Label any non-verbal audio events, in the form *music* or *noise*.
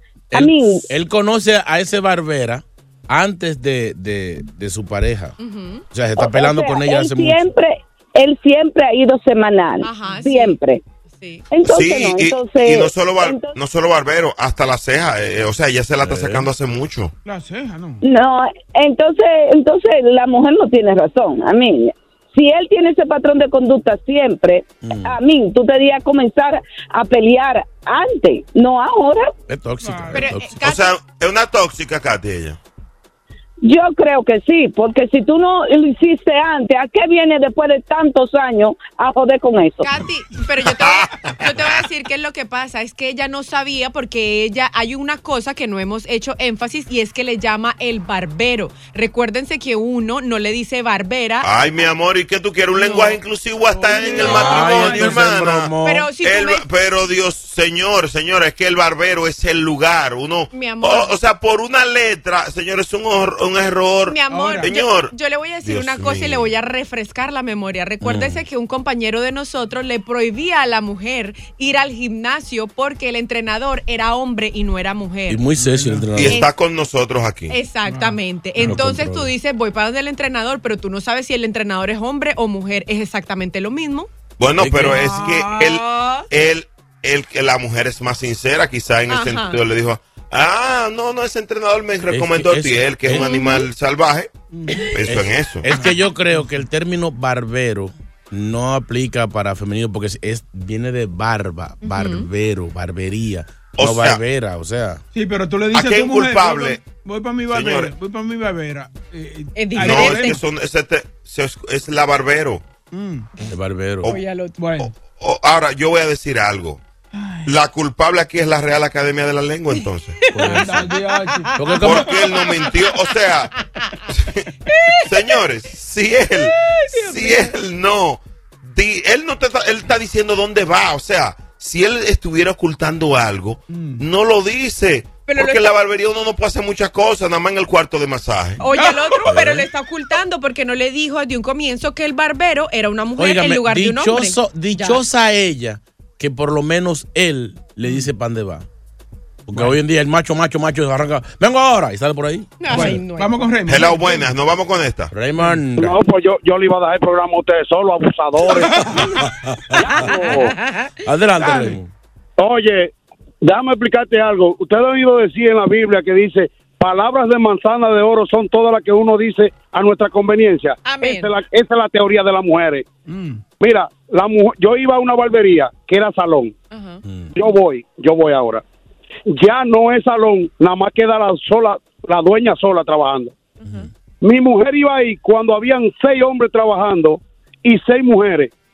a Él, mí, él conoce a ese barbera antes de, de, de su pareja. O sea, se está pelando o sea, con ella él hace mucho. siempre, Él siempre ha ido semanal, siempre. Entonces, sí, no, y, entonces, y no, solo bar- no solo barbero, hasta la ceja. eh, o sea, ella se la está sacando hace mucho. La ceja, no. No, entonces, entonces la mujer no tiene razón. A mí, si él tiene ese patrón de conducta siempre, Mm. a mí, tú debías comenzar a pelear antes, no ahora. Es tóxica. eh, es tóxica. O sea, es una tóxica, Katy, ella. Yo creo que sí, porque si tú no lo hiciste antes, ¿a qué viene después de tantos años a joder con eso? Katy, pero yo te, voy a, yo te voy a decir que es lo que pasa, es que ella no sabía porque ella, hay una cosa que no hemos hecho énfasis y es que le llama el barbero. Recuérdense que uno no le dice barbera. Ay, mi amor, ¿y qué tú quieres? Un lenguaje inclusivo hasta en el matrimonio, hermana. Pero si tú El me- ba- pero Dios, señor, señora, es que el barbero es el lugar. Uno, Mi amor. O, o sea, por una letra, señor, es un, hor- un error. Mi amor, señor. Yo, yo le voy a decir Dios una cosa y le mío. Mm. voy a refrescar la memoria. Recuérdese que un compañero de nosotros le prohibía a la mujer ir al gimnasio porque el entrenador era hombre y no era mujer. Y muy serio el entrenador. Y está con nosotros Eh, aquí. Exactamente. Ah. No lo Entonces tú controla. dices, voy para donde el entrenador, pero tú no sabes si el entrenador es hombre o mujer. Es exactamente lo mismo. Bueno, pero es que él, él, él, que la mujer es más sincera, quizá en el Ajá. sentido le dijo, ah, no, no, ese entrenador me recomendó que a ti, es- él que es es- un Mm. animal salvaje, pensó en eso. Es que yo creo que el término barbero no aplica para femenino porque es, es- viene de barba, barbero, barbería. O no sea, barbera, o sea. Sí, pero tú le dices ¿A qué a tu mujer, culpable? Voy, para mi barbera, Señores. voy para mi barbera. Eh, eh, Es ahí No, es ven. que son- es, este- se- es- es la barbero. Mm. El barbero. Bueno. O- ahora, yo voy a decir algo. La culpable aquí es la Real Academia de la Lengua, *laughs* entonces. Ah, Porque como- Porque él no mintió. O *laughs* sea, señores, si él, si él no, di- él no te está, él está diciendo dónde va. O sea, si él estuviera ocultando algo, no lo dice. Mm. Pero lo porque en está- Oh, la barbería uno no puede hacer muchas cosas, nada más en el cuarto de masaje. Oye, el *laughs* otro, Eh. pero le está ocultando porque no le dijo de un comienzo que el barbero era una mujer Óigame, en lugar de un hombre. dichoso- Ya. *laughs* dichosa ella que por lo menos él le dice pan de va. Porque hoy en día el macho, macho, macho arranca. Vengo ahora y sale por ahí. Vamos con Raymond. Hello, buenas, nos vamos con esta. Raymond. No, pues yo, yo le iba a dar el programa a ustedes solo, abusadores. Diablo. Adelante, Dale. Oye, déjame explicarte algo. Usted ha oído decir en la Biblia que dice, palabras de manzana de oro son todas las que uno dice a nuestra conveniencia. Esa es, la, esa es la teoría de las mujeres. Mira, la mu- yo iba a una barbería que era salón. Yo voy, yo voy ahora. Ya no es salón, nada más queda la sola, la dueña sola trabajando. Mi mujer iba ahí cuando habían seis hombres trabajando y seis mujeres.